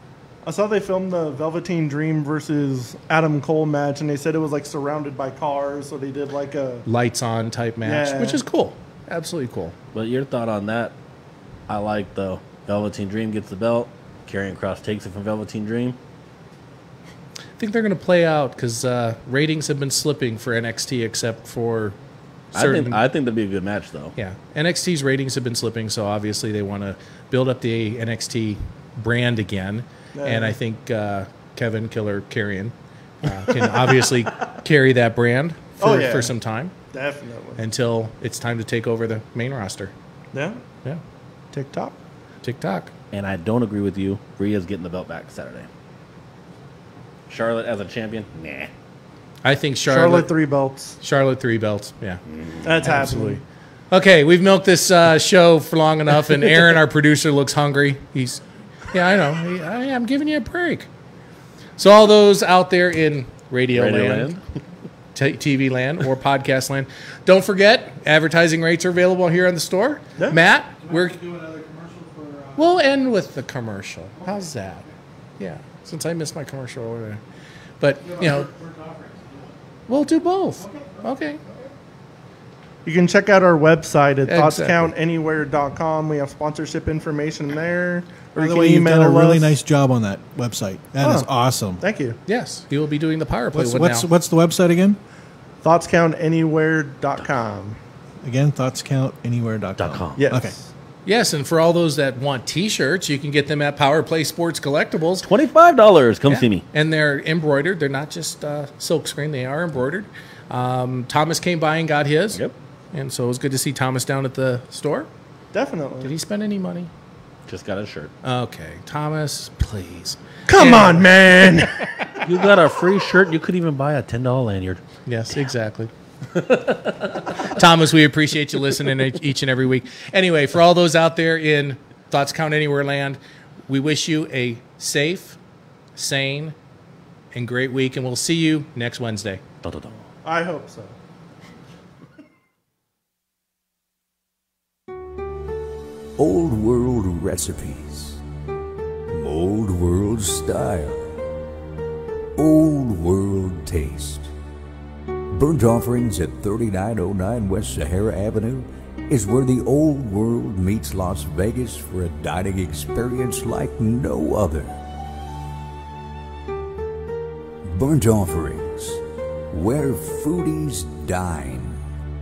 I saw they filmed the Velveteen Dream versus Adam Cole match, and they said it was like surrounded by cars, so they did like a lights on type match, Yeah. which is cool, absolutely cool. But your thought on that, I like though. Velveteen Dream gets the belt. Karrion Cross takes it from Velveteen Dream. I think they're going to play out because uh, ratings have been slipping for NXT, except for I think certain. I think that'd be a good match though. Yeah, NXT's ratings have been slipping, so obviously they want to build up the NXT brand again. Yeah. And I think uh, Kevin Killer Carrion uh, can obviously carry that brand for, Oh, yeah. for some time definitely until it's time to take over the main roster. yeah Yeah, TikTok. TikTok. And I don't agree with you. Rhea's getting the belt back Saturday. Charlotte as a champion? Nah. I think Charlotte, Charlotte. Charlotte, three belts. three belts. Yeah. That's absolutely. Okay, we've milked this uh, show for long enough, and Aaron, our producer, looks hungry. He's, yeah, I know. He- I, am giving you a break. So all those out there in radio, Radio land, t- TV land, or podcast land, don't forget advertising rates are available here on the store. Yeah. Matt, we're we'll end with the commercial. How's that? Yeah, since I missed my commercial earlier, but you know, we'll do both. Okay. You can check out our website at Exactly. thoughtscountanywhere.com. We have sponsorship information there. By Or you the can way, you've email done a really us. nice job on that website. That is Oh. awesome. Thank you. Yes, he will be doing the power play. What's one what's, now. what's the website again? Thoughtscountanywhere.com. Again, thoughtscountanywhere.com. Yes. Okay. Yes, and for all those that want T-shirts, you can get them at Power Play Sports Collectibles. Twenty five dollars. Come see me. And they're embroidered. They're not just uh, silk screen. They are embroidered. Um, Thomas came by and got his. Yep. And so it was good to see Thomas down at the store. Definitely. Did he spend any money? Just got a shirt. Okay, Thomas, please. Come on, man. You got a free shirt. You could even buy a ten dollar lanyard. Yes, exactly. Thomas, we appreciate you listening each- each and every week. Anyway, for all those out there in Thoughts Count Anywhere land, we wish you a safe, sane, and great week, and we'll see you next Wednesday. Dun, dun, dun. I hope so. Old World recipes, Old World style, Old World taste. Burnt Offerings at 3909 West Sahara Avenue is where the old world meets Las Vegas for a dining experience like no other. Burnt Offerings, where foodies dine.